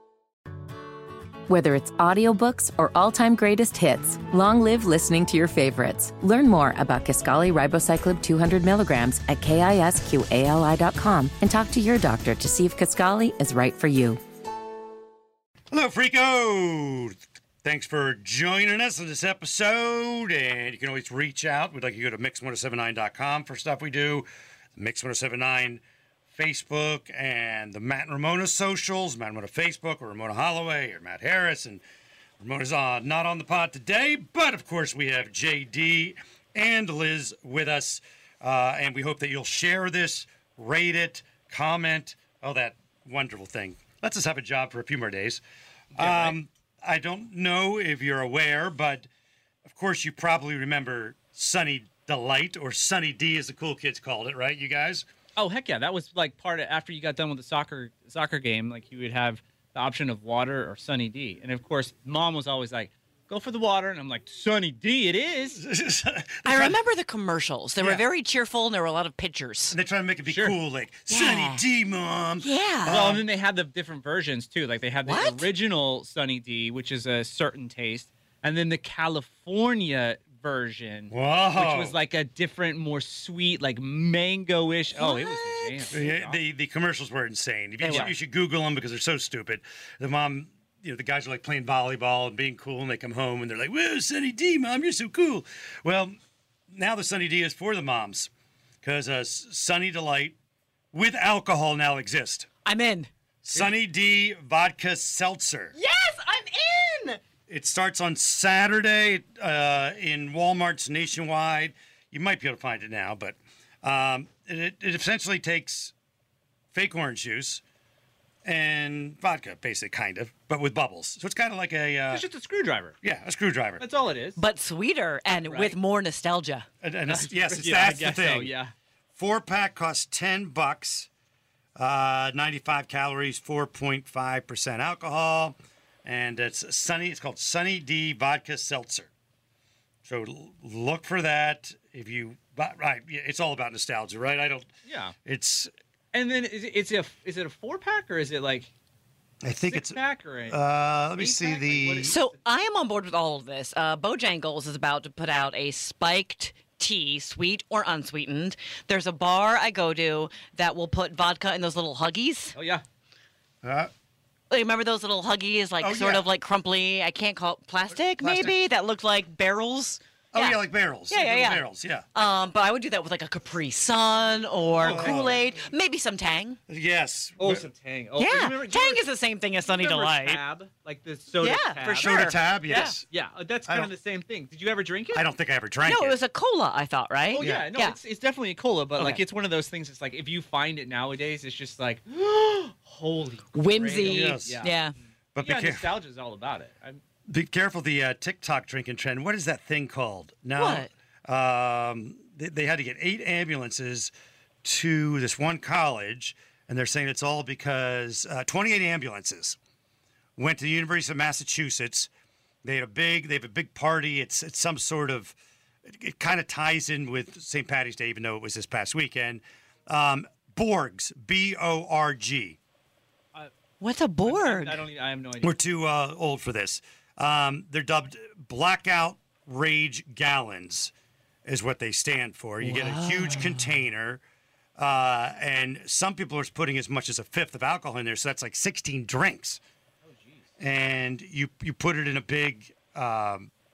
Whether it's audiobooks or all-time greatest hits, long live listening to your favorites. Learn more about Kaskali Ribocyclib 200 milligrams at kisqali.com and talk to your doctor to see if Kaskali is right for you. Hello, Freako! Thanks for joining us on this episode. And you can always reach out. We'd like you to oh go to mix1079.com for stuff we do. Mix1079 Facebook and the Matt and Ramona socials, Matt and Ramona Facebook or Ramona Holloway or Matt Harris. And Ramona's on, not on the pod today, but of course we have JD and Liz with us. Uh, and we hope that you'll share this, rate it, comment, all that wonderful thing. Let's us have a job for a few more days. Um, I don't know if you're aware, but of course you probably remember Sunny Delight or Sunny D, as the cool kids called it, right? You guys. Oh heck yeah, that was like part of after you got done with the soccer soccer game, like you would have the option of water or Sunny D. And of course, mom was always like, "Go for the water," and I'm like, "Sunny D, it is." I remember the commercials. They were Yeah. very cheerful and there were a lot of pictures. And they try to make it be Sure. cool, like Yeah. Sunny D, mom. Yeah. Well, and then they had the different versions too. Like they had the What? original Sunny D, which is a certain taste, and then the California version, Whoa. which was like a different, more sweet, like mango-ish. Oh, it was a jam. Yeah, the the commercials were insane. You, They should, were. you should Google them because they're so stupid. The mom, you know, the guys are like playing volleyball and being cool, and they come home and they're like, "Whoa, Sunny D, mom, you're so cool." Well, now the Sunny D is for the moms because uh, S- Sunny Delight with alcohol now exists. I'm in. Sunny D vodka seltzer. Yes, I'm in. It starts on Saturday uh, in Walmart's nationwide. You might be able to find it now, but um, it, it essentially takes fake orange juice and vodka, basically, kind of, but with bubbles. So it's kind of like a uh, It's just a screwdriver. yeah, a screwdriver. That's all it is. But sweeter and with more nostalgia. And, and it's- yes, it's, Yeah, I that's the guess so, thing. yeah. Four pack costs ten bucks. Uh, Ninety-five calories, four point five percent alcohol, and it's Sunny. It's called Sunny D Vodka Seltzer. So l- look for that if you. But, right, yeah, it's all about nostalgia, right? I don't. Yeah. It's. And then is it, it's a is it a four pack or is it like I think six it's. pack or a, Uh, let me see Eight-pack? Like, what the. is- So I am on board with all of this. Uh, Bojangles is about to put out a spiked tea, sweet or unsweetened. There's a bar I go to that will put vodka in those little huggies. oh yeah. Uh, Like, Remember those little huggies, like Oh, sort yeah. of like crumply, I can't call it plastic, Plastic. maybe, that looked like barrels. oh yeah. like barrels. Yeah, yeah, little yeah. Barrels, yeah. Um, but I would do that with like a Capri Sun or Kool Aid, maybe some Tang. Yes. Oh, some Tang. Oh, yeah, you remember- do you Tang remember- is the same thing as Sunny remember Delight. Tab, like the soda. Yeah, tab? for Soda sure. tab. Yes. Yeah, uh, that's I kind of don't- the same thing. Did you ever drink it? I don't think I ever drank No, it. it was a cola, I thought, right? Oh yeah, no, yeah. It's, it's definitely a cola, but like Okay. it's one of those things. It's like if you find it nowadays, it's just like holy Whimsy. grail. Yes. Yeah, Yeah. but be yeah careful. nostalgia is all about it. I'm, Be careful the uh, TikTok drinking trend. What is that thing called? Now, Um, they, they had to get eight ambulances to this one college, and they're saying it's all because uh, 28 ambulances went to the University of Massachusetts. They had a big, they have a big party. It's it's some sort of, it, kind of ties in with St. Patty's Day, even though it was this past weekend. Um, Borgs, B O R G. What's a Borg? I don't. Even, I have no idea. We're too uh, old for this. Um, they're dubbed blackout rage gallons, is what they stand for. You get a huge container, uh, and some people are putting as much as a fifth of alcohol in there, so that's like 16 drinks. And you you put it in a big um,